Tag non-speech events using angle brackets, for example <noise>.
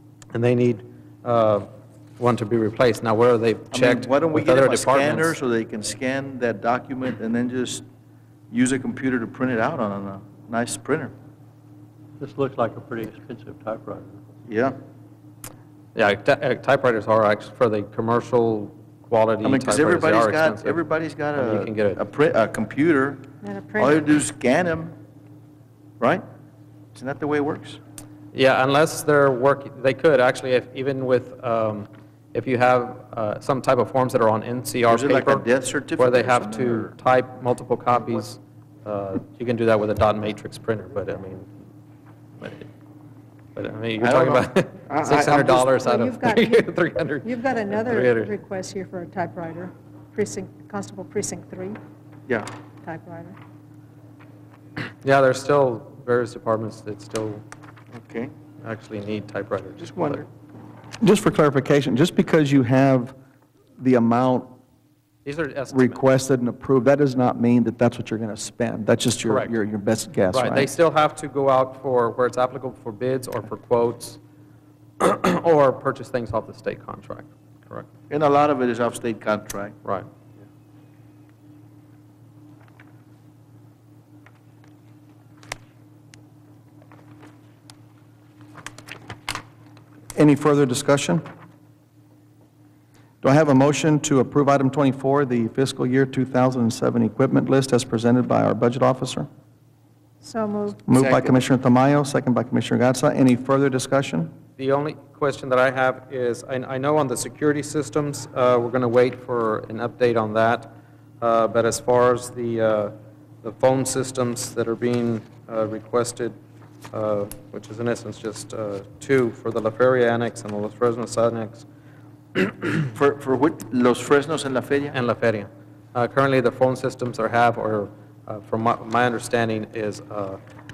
and they need uh, one to be replaced. Now, whether they've I mean, checked Why don't we with get other them a scanner departments. so they can scan that document and then just use a computer to print it out on a nice printer? This looks like a pretty expensive typewriter. Yeah. Yeah, ty- uh, typewriters are actually for the commercial quality I mean, because typewriters. They everybody's are got, expensive. everybody's got I mean, You can get a, a it. print, a computer. And a All printer. you do is scan them, right? Isn't that the way it works? Yeah, unless they're work, they could, actually, if, even with, um, if you have uh, some type of forms that are on NCR Is paper. it like a death Where certificate or they have something, or- to type multiple copies, uh, you can do that with a dot matrix printer, but I mean, but, but I mean, you're I talking don't know. I- I- about I'm six hundred dollars just- out Well, of you've got- three hundred. You've got another request here for a typewriter, precinct, Constable Precinct 3 Yeah. typewriter. Yeah, there's still various departments that still Okay. actually need typewriters. Just wondered. Just for clarification, just because you have the amount These are estimates. requested and approved, that does not mean that that's what you're going to spend. That's just your, Correct. your, your best guess, Right, they right? still have to go out for, where it's applicable, for bids or for quotes, <clears throat> or purchase things off the state contract, correct? And a lot of it is off-state contract. Right. Any further discussion? Do I have a motion to approve item 24, the fiscal year 2007 equipment list as presented by our budget officer? So moved. Moved by Second. Commissioner Tamayo, second by Commissioner Gatsa. Any further discussion? The only question that I have is, I I know on the security systems, uh, we're going to wait for an update on that, Uh, but as far as the uh, the phone systems that are being uh, requested, uh, which is in essence just uh, two for the La Feria Annex and the Los Fresnos Annex, For, for which, Los Fresnos en la Feria? and La Feria. Uh, Currently, the phone systems are have, or uh, from my my understanding, is uh,